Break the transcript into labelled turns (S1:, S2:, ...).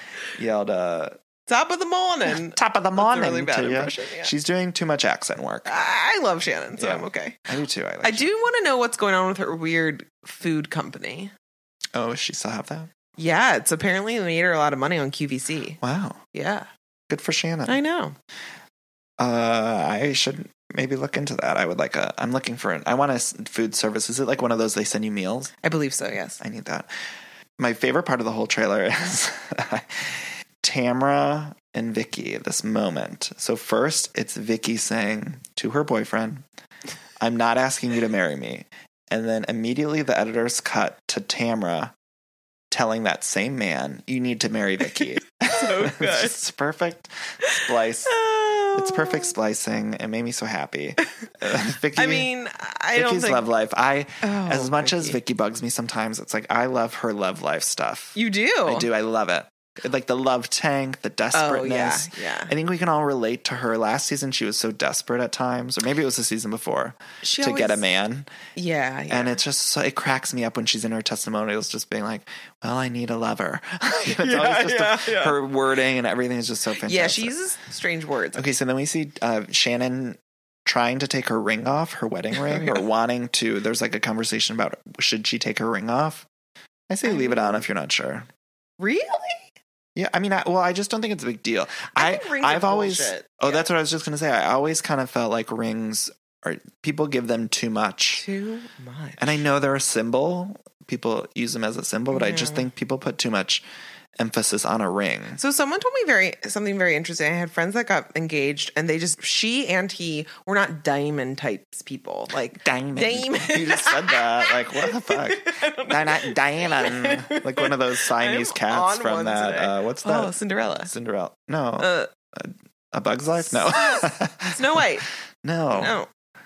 S1: yelled, uh,
S2: Top of the morning.
S1: "Top of the
S2: That's a
S1: morning!"
S2: really bad
S1: to you.
S2: impression, yeah.
S1: She's doing too much accent work.
S2: I I love Shannon, so
S1: Yeah.
S2: I'm okay.
S1: I do too. I, like
S2: I do want to know what's going on with her weird food company.
S1: Oh, she still have that?
S2: Yeah, it's apparently made her a lot of money on QVC.
S1: Wow,
S2: Yeah,
S1: good for Shannon.
S2: I know.
S1: Uh, I should maybe look into that. I would like a. I'm looking for an. I want a s- food service. Is it like one of those they send you meals?
S2: I believe so. Yes.
S1: I need that. My favorite part of the whole trailer is Tamra and Vicky. This moment. So first, it's Vicky saying to her boyfriend, "I'm not asking you to marry me," and then immediately the editors cut to Tamra telling that same man, "You need to marry Vicky."
S2: So
S1: it's
S2: good.
S1: just perfect splice. It's perfect splicing. It made me so happy. Uh, Vicky,
S2: I mean, I
S1: Vicky's
S2: don't think
S1: love life. I,
S2: Oh,
S1: as much as
S2: Vicky.
S1: Vicky bugs me sometimes, it's like I love her love life stuff.
S2: you do.
S1: I do. I love it. Like the love tank, the
S2: Oh yeah,
S1: desperateness.
S2: yeah.
S1: I think we can all relate to her. Last season, she was so desperate at times, or maybe it was the season before,
S2: She
S1: to get a
S2: always-
S1: man.
S2: Yeah, yeah.
S1: And it's just so, it cracks me up when she's in her testimonials, just being like, "Well, I need a lover." it's
S2: Yeah,
S1: always just a-
S2: yeah, yeah.
S1: her wording and everything is just so fantastic.
S2: yeah, she uses strange words.
S1: Okay, so then we see uh, Shannon trying to take her ring off, her wedding ring, or wanting to. There's like a conversation about should she take her ring off. I say leave it on if you're not sure.
S2: Really?
S1: Yeah, I mean, I, well, I just don't think it's a big deal.
S2: I
S1: I,
S2: think rings are
S1: I've always,
S2: bullshit.
S1: oh,
S2: Yeah.
S1: that's what I was just gonna say. I always kind of felt like rings are people give them too much,
S2: Too much.
S1: and I know they're a symbol. People use them as a symbol, but I
S2: Mm-hmm.
S1: just think people put too much emphasis on a ring.
S2: So someone told me very something very interesting. I had friends that got engaged, and they just she and he were not diamond types people. Like
S1: diamond.
S2: diamond.
S1: You just said that. Like, what the fuck? They're not diamond. Like one of those Siamese
S2: I'm
S1: cats
S2: on
S1: from
S2: one
S1: that.
S2: today.
S1: Uh, what's that?
S2: oh, Cinderella,
S1: Cinderella. No.
S2: uh,
S1: a Bug's Life? No.
S2: Snow White.
S1: No.
S2: No,